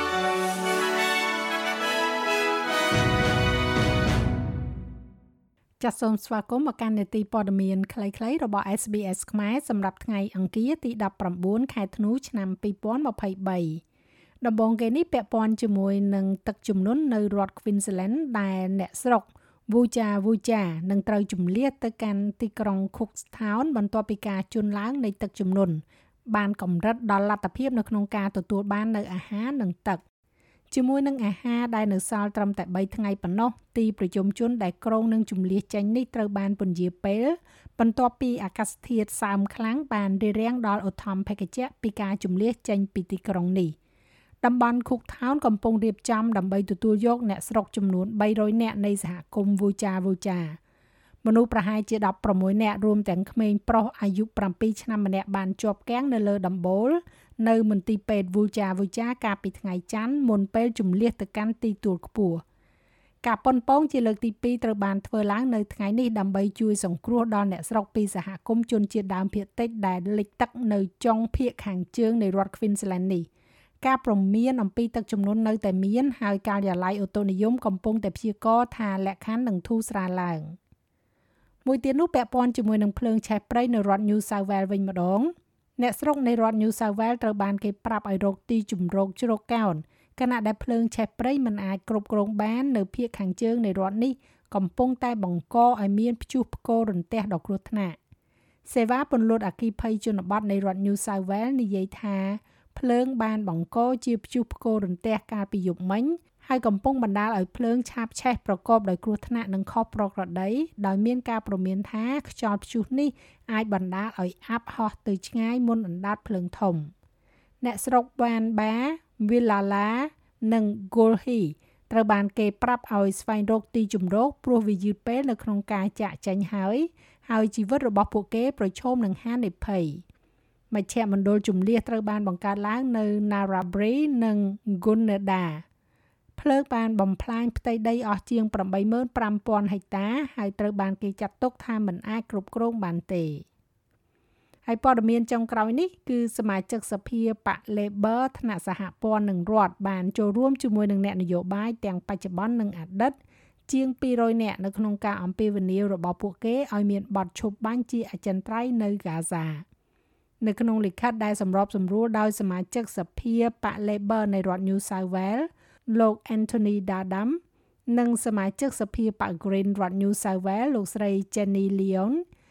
ចាសសូមស្វាគមន៍មកកាន់នេតិព័ត៌មានខ្លីៗរបស់ SBS ខ្មែរសម្រាប់ថ្ងៃអង្គារទី19ខែធ្នូឆ្នាំ2023ដំបូងគេនេះពាក់ព័ន្ធជាមួយនឹងទឹកជំនន់នៅរដ្ឋ Queensland ដែលអ្នកស្រុក Wuja Wuja នឹងត្រូវជំនះទៅកាន់ទីក្រុង Cookstown បន្ទាប់ពីការជន់ឡើងនៃទឹកជំនន់បានកម្រិតដល់លទ្ធភាពនៅក្នុងការទទួលបាននៅអាហារនិងទឹកជាមួយនឹងអាហារដែលនៅសល់ត្រឹមតែ3ថ្ងៃប៉ុណ្ណោះទីប្រជុំជនដែលក្រុងនឹងជំលះចេញនេះត្រូវបានពន្យាពេលបន្ទាប់ពីអាកាសធាតុសើមខ្លាំងបានរារាំងដល់ឧទ្ធម្ភាគចក្រពីការជំលះចេញពីទីក្រុងនេះ តំបន់ Cooktown កំពុងរៀបចំដើម្បីទទួលយកអ្នកស្រុកចំនួន300នាក់នៃសហគមន៍ Vuja Vuja មនុស្សប្រហែលជា16នាក់រួមទាំងក្មេងប្រុសអាយុ7ឆ្នាំម្នាក់បានជាប់គាំងនៅលើដំបូលនៅមន្ទីរពេទ្យ Vuja Vuja កាលពីថ្ងៃច័ន្ទមុនពេលជំលះទៅកាន់ទីទួលខ្ពស់ការប៉ុនប៉ងជាលើកទី2ត្រូវបានធ្វើឡើងនៅថ្ងៃនេះដើម្បីជួយសង្គ្រោះដល់អ្នកស្រុកពីសហគមន៍ជនជាតិដើមភាគតិចដែលលិចទឹកនៅចុងភាគខាងជើងនៃរដ្ឋ Queensland នេះ ការព្រមានអំពីទឹកជំនន់នៅតែមានហើយការិយាល័យអូតូនិយមកំពុងតែព្យាករណ៍ថាលក្ខខណ្ឌនឹងធូរស្រាលឡើងមួយទៀតនោះពាក់ព័ន្ធជាមួយនឹងភ្លើងឆេះព្រៃនៅរដ្ឋ New South Wales វិញម្ដងអ្នកស្រុកនៃរដ្ឋ New South Wales ត្រូវបានគេប្រាប់ឲ្យរកទីជម្រកជ្រកកោនខណៈដែលភ្លើងឆេះព្រៃមិនអាចគ្រប់គ្រងបាននៅភាគខាងជើងនៃរដ្ឋនេះកំពុងតែបង្កឲ្យមានព្យុះផ្គររន្ទះដ៏គ្រោះថ្នាក់សេវាពន្លត់អគិភ័យជនបទនៃរដ្ឋ New South Wales និយាយថា ភ្លើងបានបង្កជាព្យុះផ្គររន្ទះកាលពីយប់មិញហើយកំពុងបណ្ដាលឲ្យភ្លើងឆាបឆេះប្រកបដោយគ្រោះថ្នាក់និងខុសប្រក្រតីដោយមានការព្រមានថាខ្យល់ព្យុះនេះអាចបណ្ដាលឲ្យអាប់ហោះទៅឆ្ងាយមុនអណ្ដាតភ្លើងធំ អ្នកស្រុកវ៉ានបាវីឡាឡានិងហ្គូលហ៊ីត្រូវបានគេប្រាប់ឲ្យស្វែងរកទីជម្រកព្រោះវាយឺតពេលនៅក្នុងការចាក់ចេញហើយ ហើយជីវិតរបស់ពួកគេប្រឈមនឹងហានិភ័យ មជ្ឈមណ្ឌលជំនះត្រូវបានបង្កើតឡើងនៅ Narrabri និង Gunnedah ភ្លើងបានបំផ្លាញផ្ទៃដីអស់ជាង85,000ហិកតា ហើយត្រូវបានគេចាត់ទុកថាមិនអាចគ្រប់គ្រងបានទេហើយព័ត៌មានចុងក្រោយនេះគឺសមាជិកសភាបក Labor ថ្នាក់សហព័ន្ធនិងរដ្ឋបានចូលរួមជាមួយនឹងអ្នកនយោបាយទាំងបច្ចុប្បន្ននិងអតីតជាង200នាក់នៅក្នុងការអំពាវនាវរបស់ពួកគេឲ្យមានបទឈប់បាញ់ជាអចិន្ត្រៃយ៍នៅហ្គាហ្សា នៅក្នុងលិខិតដែលសម្របសម្រួលដោយសមាជិកសភាបក Labor នៃរដ្ឋ New South Wales លោក Anthony Dadam និងសមាជិកសភាបក Green រដ្ឋ New South Wales លោកស្រី Jenny Leon